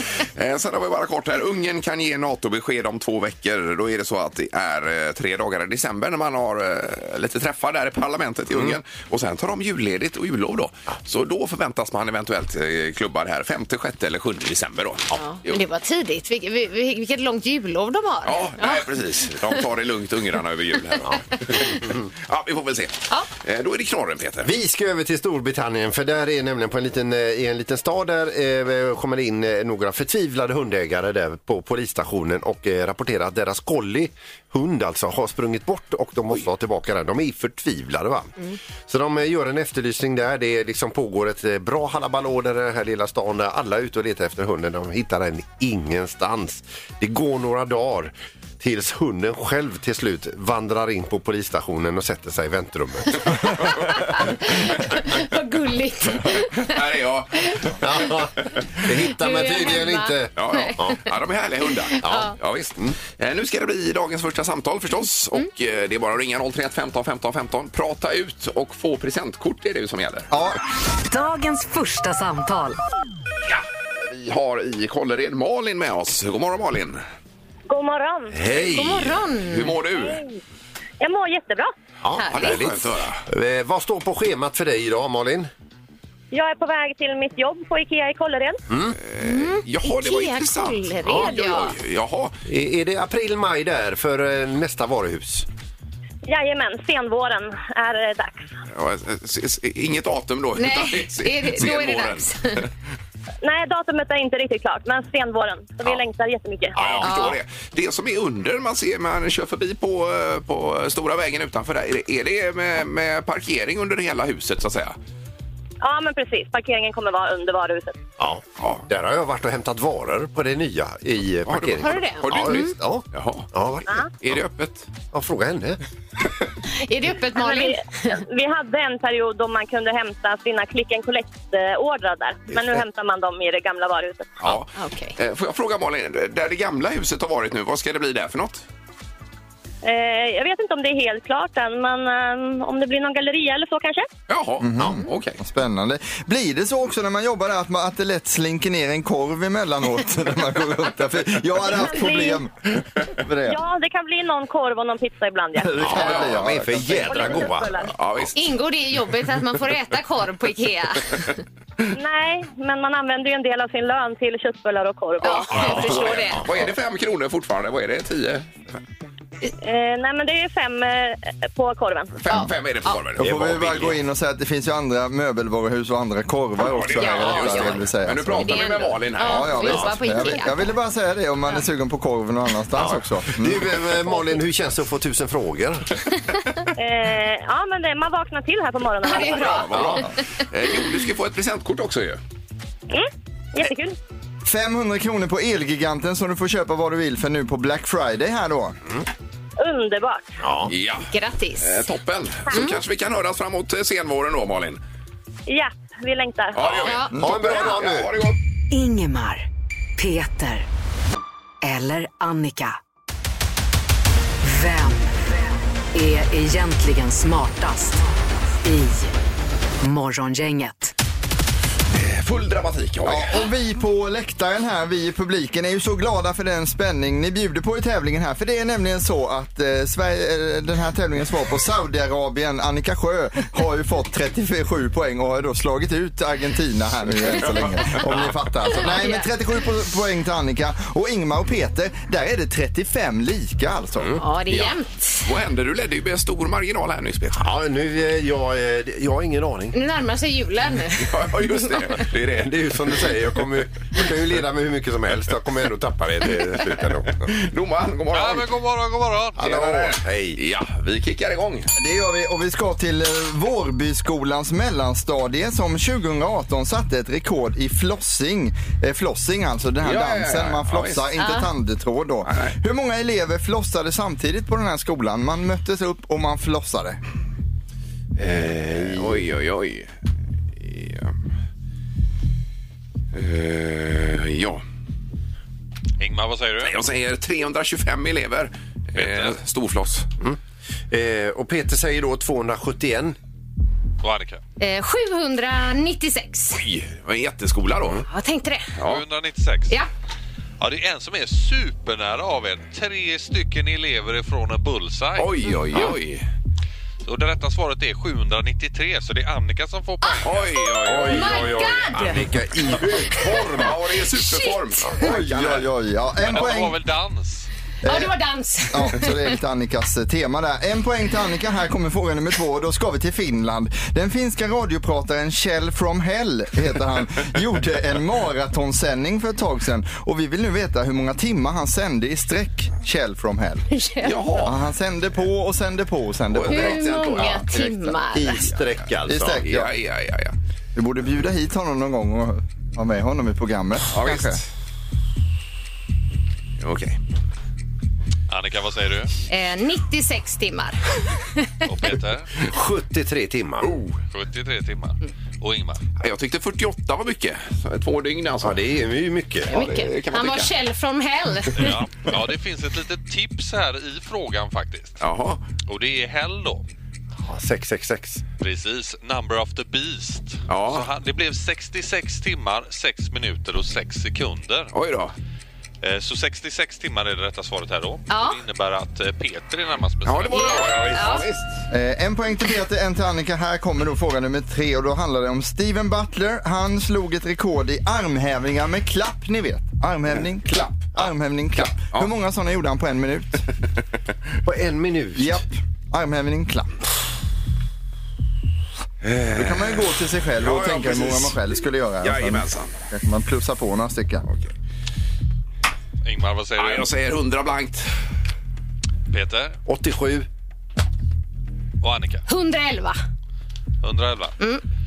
Eh, sen har vi bara kort här. Ungern kan ge NATO-besked om två veckor. Då är det så att det är eh, tre dagar i december när man har eh, lite träffar där i parlamentet i Mm. Ungern. Och sen tar de julledigt och jullov då. Så då förväntas man eventuellt eh, klubba det här 5, 6 eller 7 december då. Ja, Jo. men det var tidigt. Vilket, vil- vilket långt jullov de har. Ja, nej, precis. De tar det lugnt, ungrarna, över jul. Här. Ja. vi får väl se. Ja. Eh, Då är det knorren, Peter. Vi ska över till Storbritannien för där är nämligen på en liten, eh, i en liten stad där eh, kommer in eh, några förtvivlade hundägare där på polisstationen och eh, rapporterar att deras collie, hund alltså, har sprungit bort och de måste ha tillbaka den. De är förtvivlade va. Så de eh, gör en efterlysning där. Det är liksom pågår ett eh, bra halabalå där i den här lilla stan där alla är ute och letar efter hunden. De hittar den ingenstans. Det går några dagar tills hunden själv till slut vandrar in på polisstationen och sätter sig i väntrummet. Vad gulligt. Här är jag. Ja, det hittar man Du är tydligen hemma. inte. Ja, ja, ja. ja, de är härliga hundar. Ja, ja, visst. Eh, Nu ska det bli dagens första samtal förstås. Och eh, Det är bara att ringa 031 15 15 15. Prata ut och få presentkort, det är det som gäller. Ja, Dagens första samtal. Vi har i Kållered Malin med oss. God morgon, Malin. God morgon. Hej! God morgon. Hur mår du? Jag mår jättebra. Ja, Härligt. Skönt att Eh, vad står på schemat för dig idag, Malin? Jag är på väg till mitt jobb på Ikea i Kållered. Mm. Jaha, det var Ikea intressant. Kållered, Oj, oj, ja. oj. Jaha. Är, är det april-maj där för eh, nästa varuhus? Jajamän, senvåren är det dags. Ja, eh, s- s- Inget datum då. Nej, utan är det- då är det senvåren. dags. Nej, datumet är inte riktigt klart, men senvåren. Så vi längtar jättemycket. Ja, jag förstår det. Det som är under man ser man kör förbi på, eh, på stora vägen utanför där, är det, är det med, med parkering under hela huset så att säga? Ja, men precis. Parkeringen kommer vara under varuhuset. Ja. Där har jag varit och hämtat varor på det nya i eh, Har du- parkeringen. Har du det? Har du Ja, det? visst. Ja. Ja, Jaha. jag har varit det. Är det öppet? Ja, fråga henne. Är det öppet Men Malin? vi, vi hade en period då man kunde hämta sina click and collect-ordrar där. Men nu det. hämtar man dem i det gamla varuhuset. Ja. Okej. Eh, Får jag fråga Malin, där det gamla huset har varit nu, vad ska det bli där för något? Eh, jag vet inte om det är helt klart än, men eh, om det blir någon galleria eller så kanske? Jaha, Mhm. ja, okej. Spännande. Blir det så också när man jobbar där att, man, att det lätt slinker ner en korv emellanåt när man går upp där? För jag hade haft problem med det. Ja, det kan bli någon korv och någon pizza ibland, ja. Det kan det Ja, ja, bli, ja. De är för jädra Och lite goa. bullar. Ja, visst. Ingår det i jobbet att man får äta korv på Ikea? Nej, men man använder ju en del av sin lön till köttbullar och korv. Ja, jag förstår det. Vad är det, fem kronor fortfarande? Vad är det, tio? Eh, nej, men det är fem eh, på korven. Fem, fem är det på korven? Då Det får var vi bara gå billigt. in och säga att det finns ju andra möbelvaruhus och andra korvar också. här, ja, just det, ja. jag vill säga. Men nu pratar vi med Malin här. Ja, ja, Vi jobbar visst. på Men Jag, Ikea. vill- jag ville bara säga det om man är sugen på korven någon annanstans också. Mm. Du, eh, Malin, hur känns det att få tusen frågor? Eh, ja, men det, man vaknar till här på morgonen. Det är bra. Ja, vad bra. Eh, Jo, du ska få ett presentkort också ju. Mm, jättekul. 500 Mm. kronor på Elgiganten som du får köpa vad du vill för nu på Black Friday här då. Underbart. Ja. Grattis. Eh, Toppen! Så kanske vi kan höras framåt eh, senvåren då, Malin. Ja, vi längtar. Ja, det gör vi. Ja. Ha en bra dag Ja, nu! ha det gott! Ingemar, Peter eller Annika. Vem är egentligen smartast i Morgongänget? Full dramatik har vi. Ja, och vi på läktaren här, vi i publiken, är ju så glada för den spänning ni bjuder på i tävlingen här. För det är nämligen så att eh, Sverige, eh, den här tävlingen svar på Saudiarabien, Annika Sjö, har ju fått 37 poäng och har då slagit ut Argentina här nu än så länge. Om ni fattar alltså. Nej, men 37 po- poäng till Annika. Och Ingmar och Peter, där är det 35 lika alltså. Ja, det är jämnt. Vad hände? Du ledde ju med en stor marginal här nyss, Peter. Ja, nu, eh, jag, eh, jag har ingen aning. Nu närmar sig julen. Ja, just det. Det är det. Det är ju som du säger, jag, kommer, ju- jag kan ju leda med hur mycket som helst. Jag kommer ändå tappa det till slut ändå. Domaren, god morgon! Ja, men god morgon, god morgon. Hallå! Tjenare. Hej! Ja, vi kickar igång. Det gör vi och vi ska till eh, Vårbyskolans mellanstadie som 2018 satte ett rekord i flossing. Eh, flossing alltså den här Ja, ja, ja, dansen ja. man Ja, flossar, visst. inte tandtråd då. Nej, nej. Hur många elever flossade samtidigt på den här skolan? Man möttes upp och man flossade. Oj, oj, oj. Ja. Eh, ja. Ingmar, vad säger du? Jag säger 325 elever. Eh, storfloss. Eh, och Peter säger då 271. Och Annika? Eh, 796. Oj, det var en jätteskola då. Jag tänkte det. Ja. 796. Ja, Ja, det är en som är supernära av er. Tre stycken elever ifrån en bullseye. Oj, oj, oj. Och det rätta svaret är 793, så det är Annika som får poäng. Oj, oj, oj. my god! Annika i Form! Ja, det är superform. Oj, oj, oj. Ja, en Men det var poäng. väl dans? Ja, det var dans. Ja, så det är lite Annikas eh, tema där. En poäng till Annika. Här kommer fråga nummer två. Då ska vi till Finland. Den finska radioprataren Kjell from Hell heter han. Gjorde en maratonsändning för ett tag sedan. Och vi vill nu veta hur många timmar han sände i sträck, Kjell from Hell. Ja, Jaha. han sände på och sände på och sände på. Hur många direkt. timmar? sträck I alltså. sträck, ja. Ja, ja, ja. ja. Vi borde bjuda hit honom någon gång och ha med honom i programmet. ja kanske. visst. Okej. Annika, vad säger du? Eh, 96 timmar. Och Peter? 73 timmar. 73 timmar. Och Ingmar? Oh. Jag tyckte 48 var mycket. Så Två dygn alltså. Ja, det är ju mycket. Det är mycket. kan man Han var tycka. Kjell from hell. Ja. ja, det finns ett litet tips här i frågan faktiskt. Jaha. Och det är Hell då. Ja, 666. Precis, Number of the Beast. Ja. Så han, det blev 66 timmar, 6 minuter och 6 sekunder. Oj då. Eh, Så 66 timmar är det rätta svaret här då. Ja. Det innebär att eh, Peter är närmast Ja, bestämd. det var det. Ja, visst. Eh, en poäng till Peter, en till Annika. Här kommer då fråga nummer tre och då handlar det om Steven Butler. Han slog ett rekord i armhävningar med klapp, ni vet. Armhävning, klapp, armhävning, klapp. Ja. Hur många sådana gjorde han på en minut? På en minut. Japp, armhävning, klapp. Då kan man ju gå till sig själv och Ja, ja, tänka hur många man precis. själv skulle göra. Jajamensan. Kanske man plussar på några stycken. Ingmar, vad säger Ja, jag du? säger 100 blankt. Peter 87. och Annika. 111. 111.